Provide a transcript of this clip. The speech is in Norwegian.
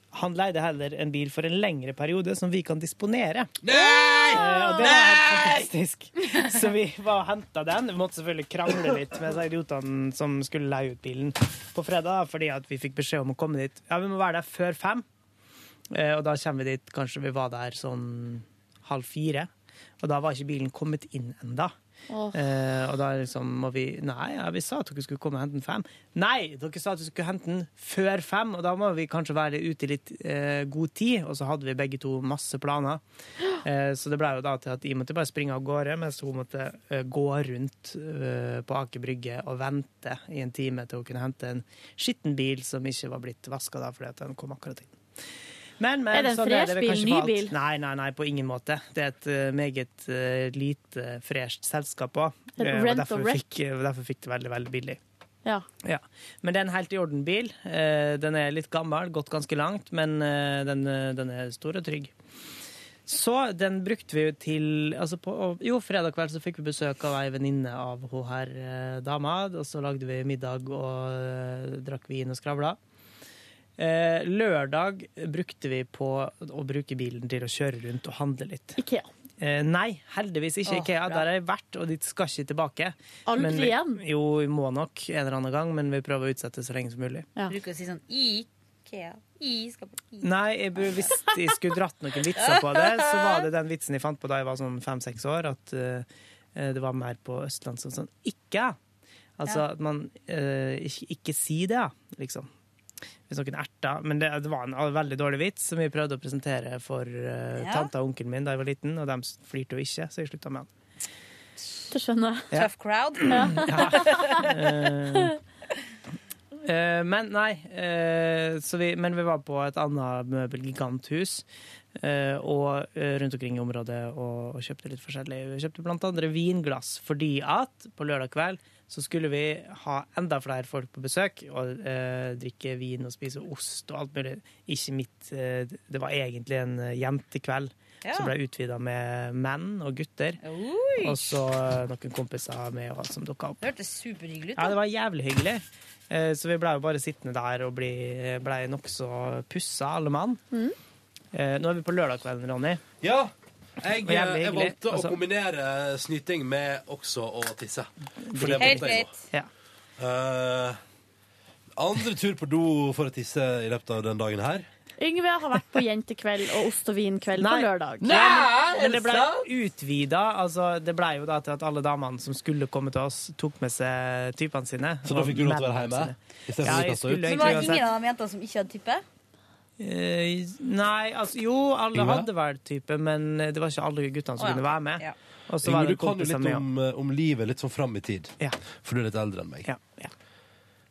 Han leide heller en bil for en lengre periode som vi kan disponere. Eh, Nei! og det var helt fantastisk. Så vi var og henta den. Vi måtte selvfølgelig krangle litt med de idiotene som skulle leie ut bilen på fredag, fordi at vi fikk beskjed om å komme dit. Ja, vi må være der før fem. Eh, Og da kommer vi dit, kanskje vi var der sånn halv fire. Og da var ikke bilen kommet inn enda. Åh. Eh, og da liksom må vi Nei, ja, vi sa at dere skulle komme og hente den fem. Nei, dere sa at vi skulle hente den før fem, og da må vi kanskje være ute i litt eh, god tid. Og så hadde vi begge to masse planer. Eh, så det ble jo da til at jeg måtte bare springe av gårde, mens hun måtte eh, gå rundt eh, på Aker Brygge og vente i en time til hun kunne hente en skitten bil som ikke var blitt vaska da, fordi at den kom akkurat inn. Men, men, Er det en sånn er det fresh vel bil, kanskje ny for alt. bil? Nei, nei, nei, på ingen måte. Det er et eh, meget eh, lite fresht selskap òg. Et rent og derfor, wreck. fikk- eh, derfor fikk det veldig, veldig billig. Ja. Ja. Men det er en helt i orden bil. Eh, Den er litt gammel, gått ganske langt, men eh, den, eh, den er stor og trygg. Så den brukte vi jo til altså på, og- Jo, fredag kveld så fikk vi besøk av ei venninne av hun her eh, dama. Og så lagde vi middag og eh, drakk vin og skravla. Eh, lørdag brukte vi på å bruke bilen til å kjøre rundt og handle litt. Ikea. Eh, nei, heldigvis ikke Åh, Ikea. bra. Der har jeg vært, og dit skal ikke tilbake. Aldri Men vi, igjen? Jo, vi må nok en eller annen gang, men vi prøver å utsette så lenge som mulig. Bruker å si sånn Ikea. I skal på I. Nei, jeg, bur- hvis jeg skulle dratt noen vitser på det, så var det den vitsen jeg fant på da jeg var sånn fem-seks år, at eh, det var mer på Østland som sånn ikke. Altså Ja. at man eh, ikke, ikke si det, liksom. Hvis noen erter. Men det, det var en veldig dårlig vits som jeg prøvde å presentere for eh, Ja. tanta og onkelen min da jeg var liten, og de flirte jo ikke, så jeg slutta med den. Det skjønner jeg. Ja. Tough crowd. Mm. Eh, Eh, men nei, eh, så vi, men vi var på et annet møbelgiganthus eh, og eh, rundt omkring i området og, og kjøpte litt forskjellig. Vi kjøpte blant andre vinglass fordi at på lørdag kveld så skulle vi ha enda flere folk på besøk og eh, drikke vin og spise ost og alt mulig. Ikke mitt eh, Det var egentlig en eh, jentekveld Ja. som ble utvida med menn og gutter. Oi. Og så eh, noen kompiser med og alt som dukka opp. Det hørtes superhyggelig ut. Ja, da. det var jævlig hyggelig. Eh, Så vi blei jo bare sittende der og blei ble nokså pussa, alle mann. Eh, nå er vi på lørdagskvelden, Ronny. Ja. Jeg, eh, Og jævlig jeg hyggelig. valgte Altså- å kombinere snyting med også å tisse. For det Helt måtte jeg greit. gå. Eh, andre tur på do for å tisse i løpet av den dagen her. Yngve har vært på jentekveld og ost og vin-kveld på Nei. lørdag. men, men det ble utvida. Altså, det ble jo da til at alle damene som skulle komme til oss, tok med seg typene sine. Så da og fikk du lov til å være mennene hjemme? sine. I stedet for å Ja, bli kastet ut? jeg skulle Men egentlig var det ingen uansett- av de jentene som ikke hadde type? Eh, nei, altså jo, alle Yngve? hadde vel type, men det var ikke alle guttene som Å, ja. kunne være med. Ja. Og så Yngve, var det du kan jo kompisene litt mine. om, om livet litt sånn fram i tid. For du er litt eldre enn meg.